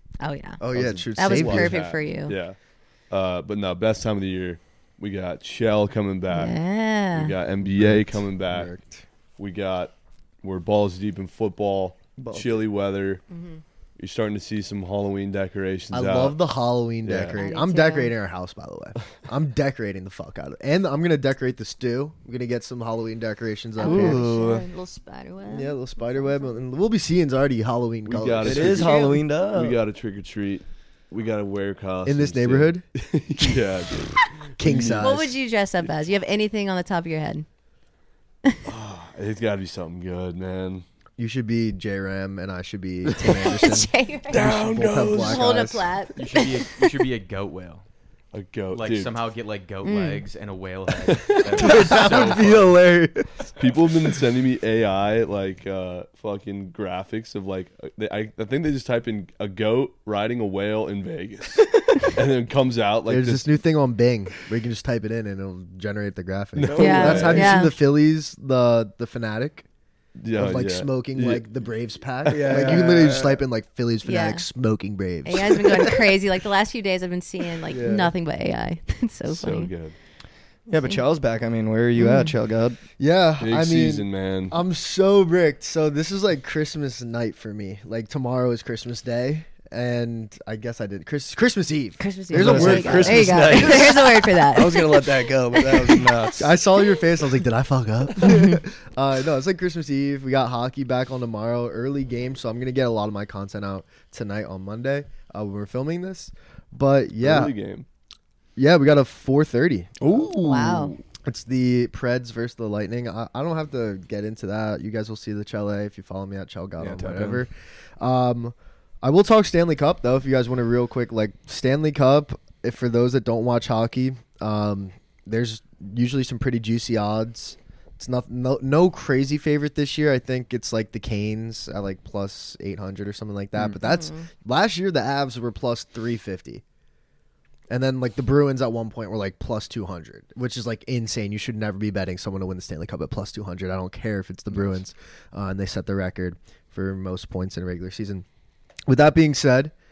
Oh yeah. oh, That yeah. was- True. That was Safety. perfect hat. for you. Yeah. Uh, but no, best time of the year. We got Shell coming back. We Yeah. got NBA coming back. Worked. We got we're balls deep in football. Balls Chilly weather. You're starting to see some Halloween decorations. I out. love the Halloween Yeah. decorating. I do I'm too. decorating our house, by the way. I'm decorating the fuck out of it. And I'm going to decorate the stew. I'm going to get some Halloween decorations up Okay, here. sure. Little spider web. Yeah, a little spider web. And we'll be seeing already Halloween We colors. got it It is is Halloween up. We got to trick or treat. We got to wear costumes In this dude. neighborhood? yeah. dude. King size. What would you dress up as? You have anything on the top of your head? It's got to be something good, man. You should be J Ram and I should be Tim Anderson. Jay, Down goes. Hold a plat. You should be a, you should be a goat whale. A goat, Like dude. somehow get like goat legs and a whale head. That'd be Mm. That so would be fun. hilarious. People have been sending me AI like uh, fucking graphics of like uh, they, I, I think they just type in a goat riding a whale in Vegas, and then it comes out like There's this. this new thing on Bing where you can just type it in and it'll generate the graphic. Yeah. That's how you Yeah. see the Phillies, the the fanatic yeah, of like yeah. smoking Yeah. like the Braves pack. like you can literally just type in like Phillies fanatic Yeah. smoking Braves. AI's been going crazy. Like the last few days, I've been seeing like nothing but AI. it's so so funny. good. yeah, but Chel's back. I mean, where are you at, Chel God? Yeah, Big I mean, season, man. I'm so bricked. So this is like Christmas night for me. Like tomorrow is Christmas Day, and I guess I did Chris Christmas Eve. Christmas Eve. There's a Christmas word. Eve. for Christmas there you go. night. There's a word for that. I was going to let that go, but that was nuts. I saw your face. I was like, did I fuck up? uh, no, it's like Christmas Eve. We got hockey back on tomorrow. Early game, so I'm gonna get a lot of my content out tonight on Monday uh, when we're filming this. But yeah, Early game. yeah, we got a 4:30. Ooh. wow. It's the Preds versus the Lightning. I, I don't have to get into that. You guys will see the Chele if you follow me at Chelgado Yeah, on tap in. whatever. Um, I will talk Stanley Cup though if you guys want to real quick like Stanley Cup. If for those that don't watch hockey, um, there's usually some pretty juicy odds. It's not no, no crazy favorite this year. I think it's like the Canes at like plus eight hundred or something like that. But that's last year the Avs were plus three fifty. And then like the Bruins at one point were like plus 200, which is like insane. You should never be betting someone to win the Stanley Cup at plus 200. I don't care if it's the Bruins. Uh, and they set the record for most points in a regular season. With that being said,